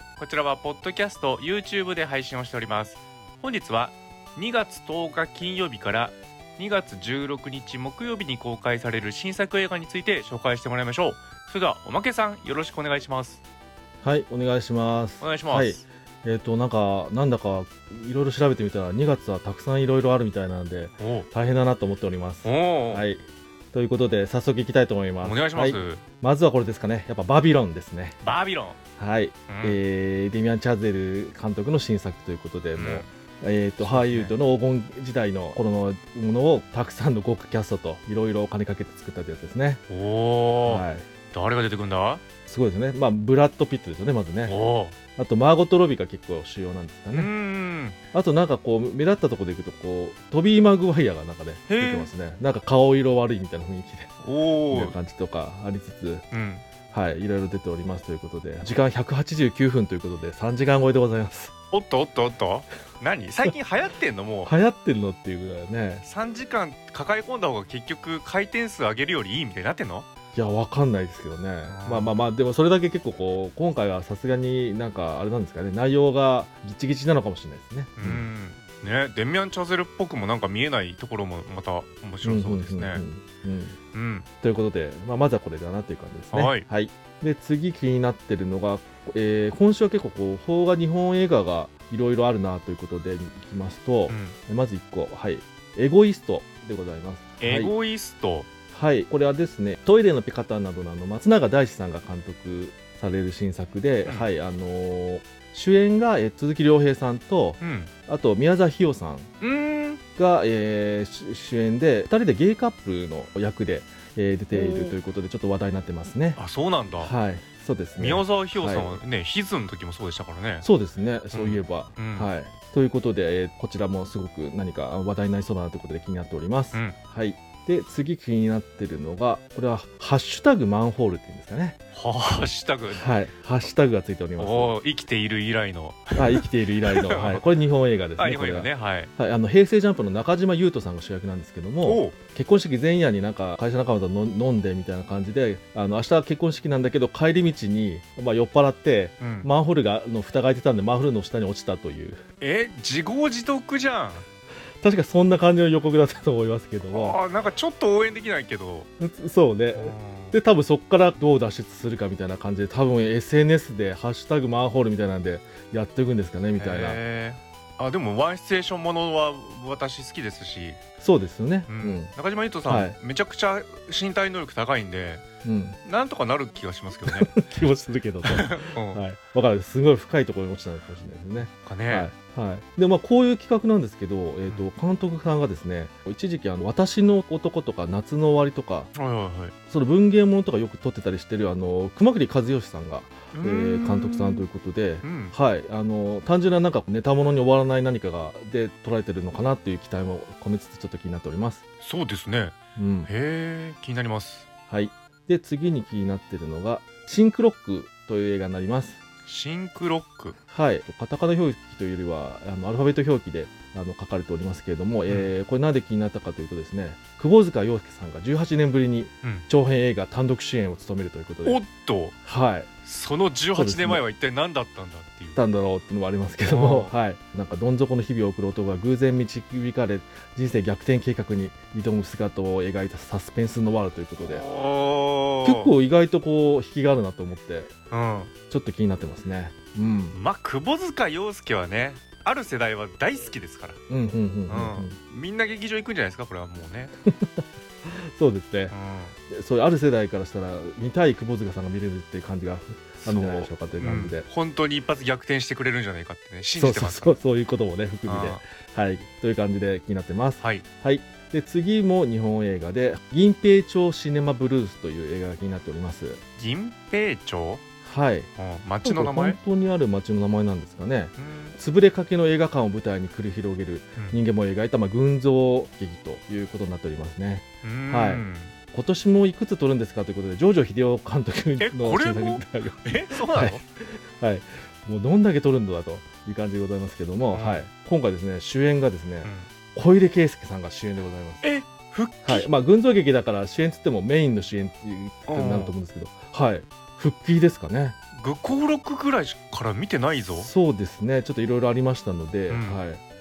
こちらはポッドキャスト YouTube で配信をしております本日は2月10日金曜日から2月16日木曜日に公開される新作映画について紹介してもらいましょうそれではおまけさんよろしくお願いしますはい、お願いします。お願いします、はいえっ、と、なんか、なんだか、いろいろ調べてみたら、2月はたくさんいろいろあるみたいなので、おう大変だなと思っております。おう、はい。ということで、早速いきたいと思います。お願いします、はまずはこれですかね。やっぱ、バビロンですね。バービロン、はい。うんえーデミアン・チャゼル監督の新作ということで、もう、えっ、そうですと、ねハーリウッドの黄金時代の頃のものを、たくさんの豪華キャストと、いろいろお金かけて作ったってやつですね。うんおお、はい。誰が出てく るんだすごいですね。まあ、ブラッド・ピットですよね、まずね。おあと、マーゴット・ロビーが結構主要なんですかうね。んあとなんかこう目立ったところでいくとこうトビー・マグワイアがなんかねへー出てますねなんか顔色悪いみたいな雰囲気でみおおたいな感じとかありつつうんはいいろいろ出ておりますということで時間189分ということで3時間超えでございますおっとおっとおっと何最近流行ってんのもう流行ってるのっていうぐらいね3時間抱え込んだ方が結局回転数上げるよりいいみたいになってんのいやわかんないですけどねーまあまあまあでもそれだけ結構こう今回はさすがになんかあれなんですかね内容がギチギチなのかもしれないですねう、んねデミアン・チャゼルっぽくもなんか見えないところもまた面白そうですねうんうんうんうんうんということで、まあ、まずはこれだなという感じですね。はいで次気になってるのが、えー今週は結構こう邦画日本映画がいろいろあるなということでいきますとう、んまず1個、はい、エゴイストでございます。エゴイストはい、はいこれはですねトイレのピカタなどのあの松永大志さんが監督される新作で、うんはいあのー主演が、えー鈴木亮平さんとうんあと宮沢ひよさんうんが、えー主主演で2人でゲイカップルの役で、えー出ていおるーということでちょっと話題になってますね。あそうなんだ、はい、そうですね。宮沢ひよさんはね、ヒズの時もそうでしたからねそうですね、そういえば。うんはい、ということで、えーこちらもすごく何か話題になりそうだなということで気になっております。うんはいで次気になってるのがこれは「ハッシュタグマンホール」っていうんですかねハッシュタグはいハッシュタグがついておりますおー生きている以来のあ生きている以来 の、はい、これ日本映画ですあね日本映画これねはいははい、あの平成ジャンプの中島裕翔さんが主役なんですけどもおう結婚式前夜になんか会社仲間との飲んでみたいな感じであの明日は結婚式なんだけど帰り道に、まあ、酔っ払ってうんマンホールがの蓋が開いてたんでマンホールの下に落ちたというえ自業自得じゃん確かそんな感じの予告だったと思いますけどもあーなんかちょっと応援できないけどそうねで多分そこからどう脱出するかみたいな感じで多分 SNS で「ハッシュタグマンホール」みたいなんでやっていくんですかねみたいなへーあでもワンシチュエーションものは私好きですし、そうですよねううんん中島裕翔さん、はいめちゃくちゃ身体能力高いんでうんなんとかなる気がしますけど ね、気もするけどと はうんない分かるすごい深いところに落ちたのかもしれないですねんかね、はいはい、でまあこういう企画なんですけど、えー、と監督さんがですね一時期あの「私の男」とか「夏の終わり」とかはいはいはいその文芸ものとかよく撮ってたりしてるあの熊栗和義さんが、ええー監督さんということでう。んはい、あの単純ななんかネタものに終わらない何かがで撮られてるのかなっていう期待も込めつつちょっと気になっております。そうですねうん、へえ気になりますはい、で次に気になってるのが「シンクロック」という映画になります。シンクロックはい、カタカナ表記というよりはあのアルファベット表記であの書かれておりますけれども、えーこれなんで気になったかというとですね窪塚洋介さんが18年ぶりにうん長編映画単独主演を務めるということで、おっとはい、そのそうです18ね年前は一体何だったんだっていうったんだろうっていうのもありますけども、うはい、なんかどん底の日々を送る男が偶然導かれ人生逆転計画に挑む姿を描いたサスペンスノワールということでおー結構意外とこう引きがあるなと思ってうんちょっと気になってますねうんまあ窪塚洋介はねある世代は大好きですから、うんうんうんうん、ううんん、みんな劇場行くんじゃないですかこれはもう ね、そうですねう、んそういうある世代からしたら見たい窪塚さんが見れるっていう感じがあるんじゃないでしょうかという感じで、うん本当に一発逆転してくれるんじゃないかってね信そうじてそうますそかうそういうこともね含らみであはいという感じで気になってますーはいはい。で、次も日本映画で、銀平町シネマブルースという映画が気になっております。銀平町、はうい。ん、町の名前本当にある町の名前なんですかね。うん潰れかけの映画館を舞台に繰り広げる人間も描いた、まあ、群像劇ということになっておりますね。うんはい今年もいくつ撮るんですかということで、ジョージョ秀夫監督えのこれも新作えそうなの、はいはい。もうどんだけ撮るんだという感じでございますけども、うんはい。今回ですね、主演がですねう、ん小出圭介さんが主演でございます。え復帰、はいまあ、群像劇だから主演つってもメインの主演っていうことになると思うんですけど、はい、復帰ですかね愚行録ぐらいから見てないぞそうですねちょっといろいろありましたので、うんはい、